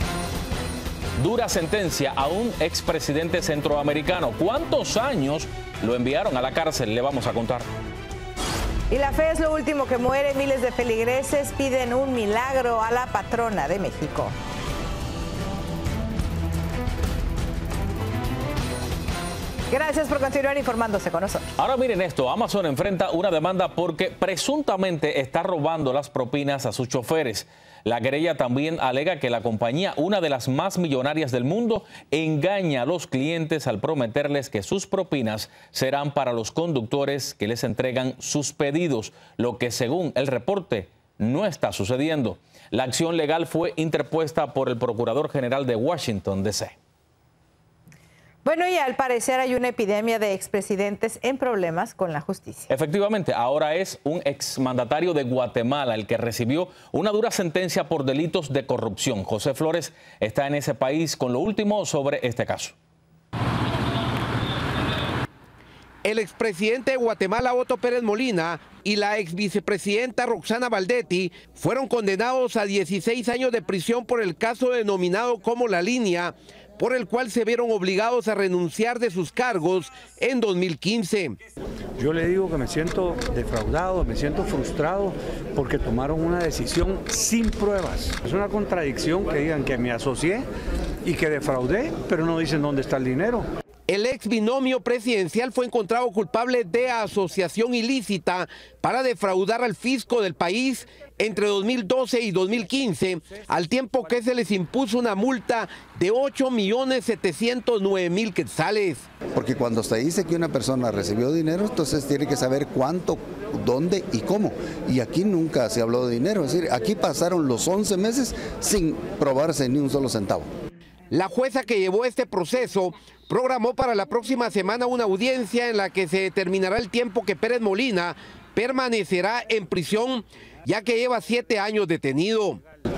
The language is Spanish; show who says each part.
Speaker 1: Dura sentencia a un expresidente centroamericano. ¿Cuántos años lo enviaron a la cárcel? Le vamos a contar.
Speaker 2: Y la fe es lo último que muere. Miles de feligreses piden un milagro a la patrona de México. Gracias por continuar informándose con nosotros.
Speaker 1: Ahora miren esto, Amazon enfrenta una demanda porque presuntamente está robando las propinas a sus choferes. La querella también alega que la compañía, una de las más millonarias del mundo, engaña a los clientes al prometerles que sus propinas serán para los conductores que les entregan sus pedidos, lo que según el reporte no está sucediendo. La acción legal fue interpuesta por el Procurador General de Washington, D.C.
Speaker 2: Bueno, y al parecer hay una epidemia de expresidentes en problemas con la justicia.
Speaker 1: Efectivamente, ahora es un exmandatario de Guatemala el que recibió una dura sentencia por delitos de corrupción. José Flores está en ese país con lo último sobre este caso.
Speaker 3: El expresidente de Guatemala, Otto Pérez Molina, y la ex vicepresidenta Roxana Valdetti fueron condenados a 16 años de prisión por el caso denominado como La Línea, por el cual se vieron obligados a renunciar de sus cargos en 2015.
Speaker 4: Yo le digo que me siento defraudado, me siento frustrado porque tomaron una decisión sin pruebas. Es una contradicción que digan que me asocié y que defraudé, pero no dicen dónde está el dinero.
Speaker 3: El ex binomio presidencial fue encontrado culpable de asociación ilícita para defraudar al fisco del país entre 2012 y 2015, al tiempo que se les impuso una multa de 8 millones 709 mil quetzales.
Speaker 5: Porque cuando se dice que una persona recibió dinero, entonces tiene que saber cuánto, dónde y cómo. Y aquí nunca se habló de dinero, es decir, aquí pasaron los 11 meses sin probarse ni un solo centavo.
Speaker 3: La jueza que llevó este proceso programó para la próxima semana una audiencia en la que se determinará el tiempo que Pérez Molina permanecerá en prisión, ya que lleva siete años detenido.